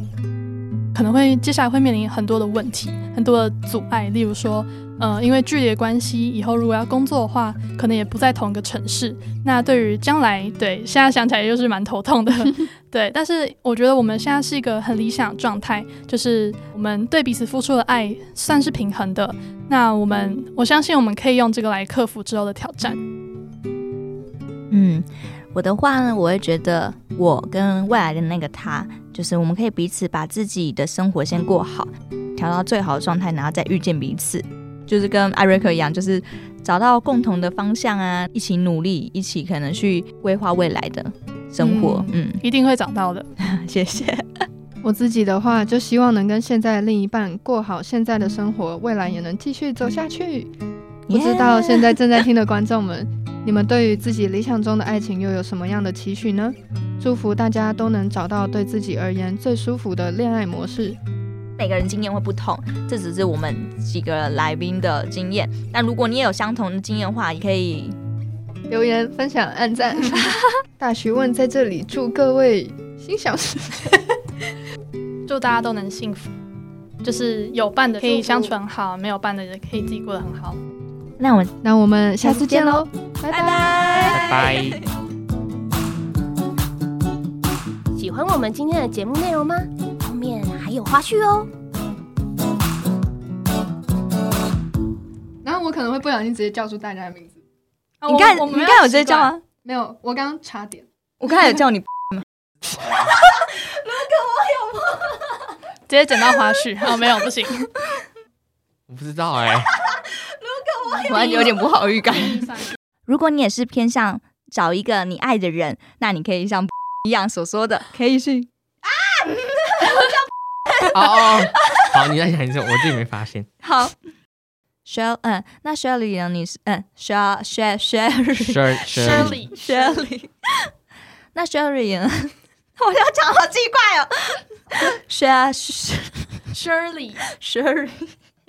可能会接下来会面临很多的问题，很多的阻碍，例如说，呃，因为距离的关系，以后如果要工作的话，可能也不在同一个城市。那对于将来，对现在想起来就是蛮头痛的，对。但是我觉得我们现在是一个很理想的状态，就是我们对彼此付出的爱算是平衡的。那我们我相信我们可以用这个来克服之后的挑战。嗯，我的话呢，我会觉得我跟未来的那个他，就是我们可以彼此把自己的生活先过好，调到最好的状态，然后再遇见彼此，就是跟艾瑞克一样，就是找到共同的方向啊，一起努力，一起可能去规划未来的生活。嗯，一定会找到的。 谢谢。我自己的话，就希望能跟现在的另一半过好现在的生活，未来也能继续走下去。不知道现在正在听的观众们，你们对于自己理想中的爱情又有什么样的期许呢？祝福大家都能找到对自己而言最舒服的恋爱模式。每个人经验会不同，这只是我们几个来宾的经验。但如果你也有相同的经验的话，也可以留言、分享、按 赞。大徐问在这里祝各位心想事 祝大家都能幸福，就是有伴的可以相处很好，没有伴的也可以自己过得很好。那我们成。那我们下次见喽，拜拜。拜拜。喜欢我们今天的节目内容吗？后面还有花絮哦。然后我可能会不小心直接叫出大家的名字，啊你看，我们你看有这叫？我们要习吗？没有，我刚刚差点。我刚才有叫你 惯直接剪到花絮？哦，没有，不 行。我不知道哎、我还有点不好预感。 如果你也是偏向找一个你爱的人，那你可以像 一样所说的，可以去哦哦，好，你再讲一次，我自己没发现。好。Shell，嗯，那 Shelly 呢？你是嗯，Shell Shell Shelly Shirley Shirley Shelly，那 Shelly 呢？ 我要讲好奇怪哦。Shell Shirley， Shell